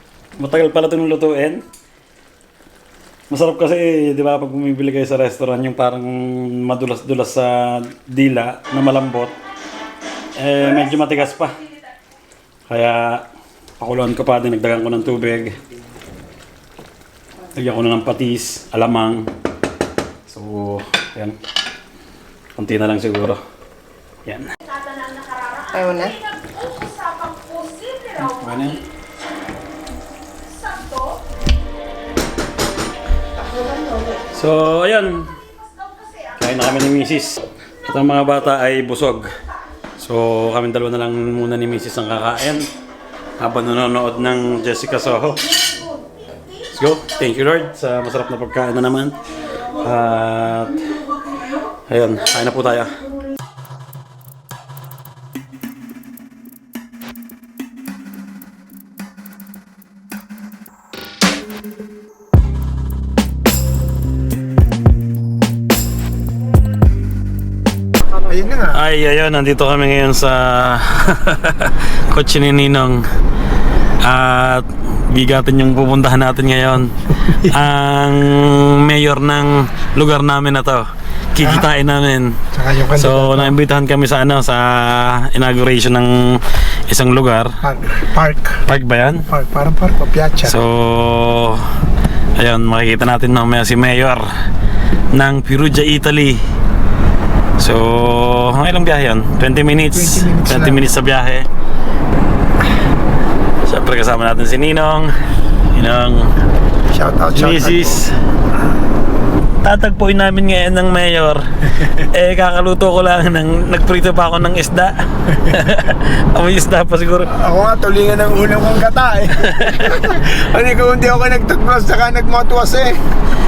Matagal pala itong lutuin. Masarap kasi, di ba, pag bumibili kayo sa restaurant, yung parang madulas-dulas sa dila na malambot, eh, medyo matigas pa. Kaya, pakuluan ko pa din, nagdagan ko ng tubig. Lagyan ko na ng patis, alamang. So, yan. Kunti na lang siguro. Yan. Ayaw na? Na yan. So, ayun. Kain na kami ni Mrs. At ang mga bata ay busog. So, kami dalawa na lang muna ni Mrs. ang kakain. Habang nanonood ng Jessica Soho. Let's go. Thank you Lord sa masarap na pagkain na naman. At, ayun, kain na po tayo. Ayun na nga. Ay, ayun, nandito kami ngayon sa kotse ni Ninong. At bigatin yung pupuntahan natin ngayon. Ang mayor ng lugar namin na to. Kikitain namin. So, naimbitahan kami sa ano sa inauguration ng isang lugar. Park. Park. Park ba yan? Park. Parang park o piazza. So, ayun, makikita natin mamaya si Mayor ng Perugia, Italy. So, mga ilang biyahe yan? 20 minutes. 20 minutes 20 lang. minutes sa biyahe. Siyempre kasama natin si Ninong. Ninong, shout out, shout out. Mrs. Tatagpuin namin ngayon ng mayor. eh, kakaluto ko lang ng, nagprito pa ako ng isda. Amoy isda pa siguro. Ako nga, tulingan ng unang kong gata eh. Hindi ko hindi ako nagtagplas saka nagmatuwas eh.